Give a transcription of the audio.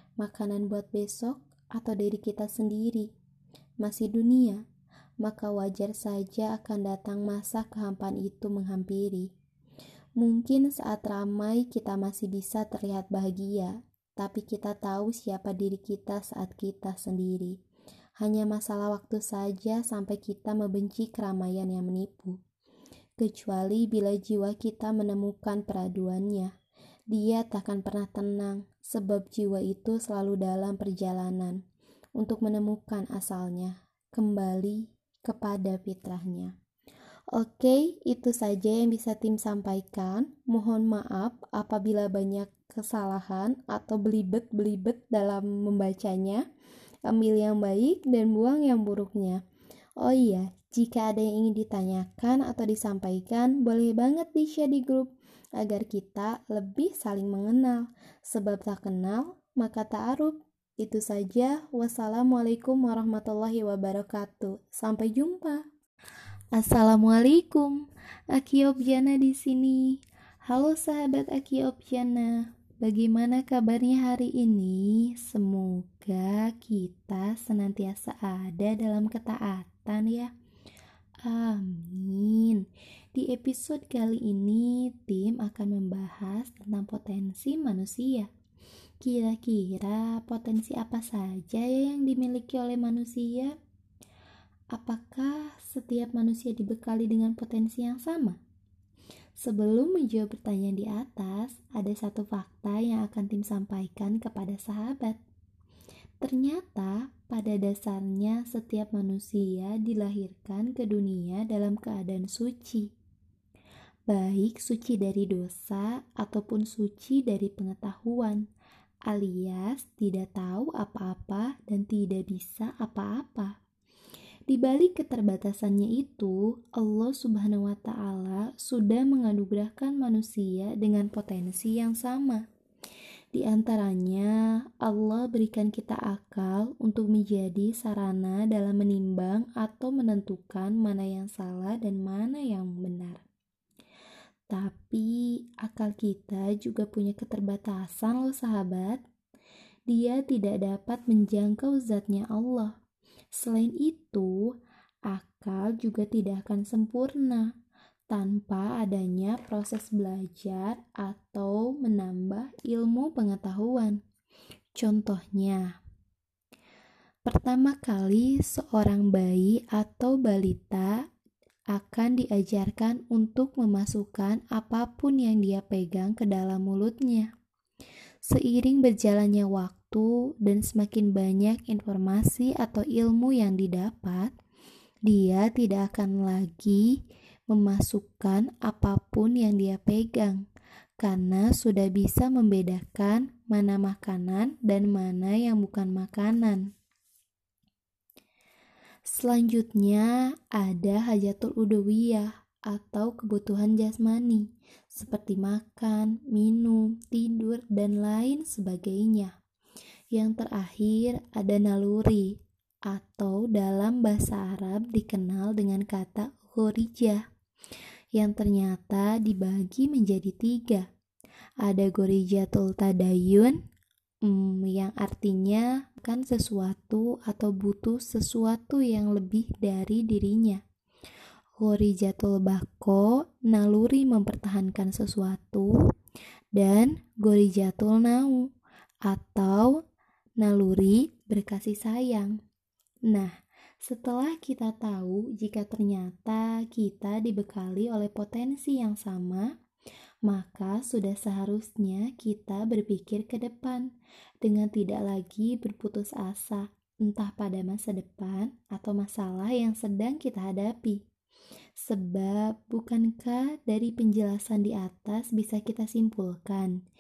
makanan buat besok, atau diri kita sendiri. Masih dunia, maka wajar saja akan datang masa kehampaan itu menghampiri. Mungkin saat ramai kita masih bisa terlihat bahagia, tapi kita tahu siapa diri kita saat kita sendiri. Hanya masalah waktu saja sampai kita membenci keramaian yang menipu. Kecuali bila jiwa kita menemukan peraduannya, dia takkan pernah tenang, sebab jiwa itu selalu dalam perjalanan untuk menemukan asalnya, kembali kepada fitrahnya. Oke, itu saja yang bisa tim sampaikan. Mohon maaf apabila banyak kesalahan atau belibet-belibet dalam membacanya ambil yang baik dan buang yang buruknya. Oh iya, jika ada yang ingin ditanyakan atau disampaikan, boleh banget di-share di grup agar kita lebih saling mengenal. Sebab tak kenal, maka tak aruf. Itu saja. Wassalamualaikum warahmatullahi wabarakatuh. Sampai jumpa. Assalamualaikum. Aki Objana di sini. Halo sahabat Aki Objana. Bagaimana kabarnya hari ini? Semoga kita senantiasa ada dalam ketaatan ya. Amin. Di episode kali ini, tim akan membahas tentang potensi manusia. Kira-kira potensi apa saja ya yang dimiliki oleh manusia? Apakah setiap manusia dibekali dengan potensi yang sama? Sebelum menjawab pertanyaan di atas, ada satu fakta yang akan tim sampaikan kepada sahabat. Ternyata, pada dasarnya setiap manusia dilahirkan ke dunia dalam keadaan suci. Baik suci dari dosa ataupun suci dari pengetahuan, alias tidak tahu apa-apa dan tidak bisa apa-apa. Di balik keterbatasannya itu, Allah Subhanahu wa Ta'ala sudah menganugerahkan manusia dengan potensi yang sama. Di antaranya, Allah berikan kita akal untuk menjadi sarana dalam menimbang atau menentukan mana yang salah dan mana yang benar. Tapi akal kita juga punya keterbatasan loh sahabat. Dia tidak dapat menjangkau zatnya Allah. Selain itu, akal juga tidak akan sempurna tanpa adanya proses belajar atau menambah ilmu pengetahuan. Contohnya, pertama kali seorang bayi atau balita akan diajarkan untuk memasukkan apa pun yang dia pegang ke dalam mulutnya. Seiring berjalannya waktu, dan semakin banyak informasi atau ilmu yang didapat, dia tidak akan lagi memasukkan apa pun yang dia pegang karena sudah bisa membedakan mana makanan dan mana yang bukan makanan. Selanjutnya ada hajatul udawiyah atau kebutuhan jasmani seperti makan, minum, tidur, dan lain sebagainya. Yang terakhir ada naluri atau dalam bahasa Arab dikenal dengan kata gorijah yang ternyata dibagi menjadi tiga. Ada gorijatul tadayun hmm, yang artinya kan sesuatu atau butuh sesuatu yang lebih dari dirinya. Gorijatul bako, naluri mempertahankan sesuatu, dan gorijatul nau, atau naluri berkasih sayang. Nah, setelah kita tahu jika ternyata kita dibekali oleh potensi yang sama, maka sudah seharusnya kita berpikir ke depan dengan tidak lagi berputus asa, entah pada masa depan atau masalah yang sedang kita hadapi. Sebab, bukankah dari penjelasan di atas bisa kita simpulkan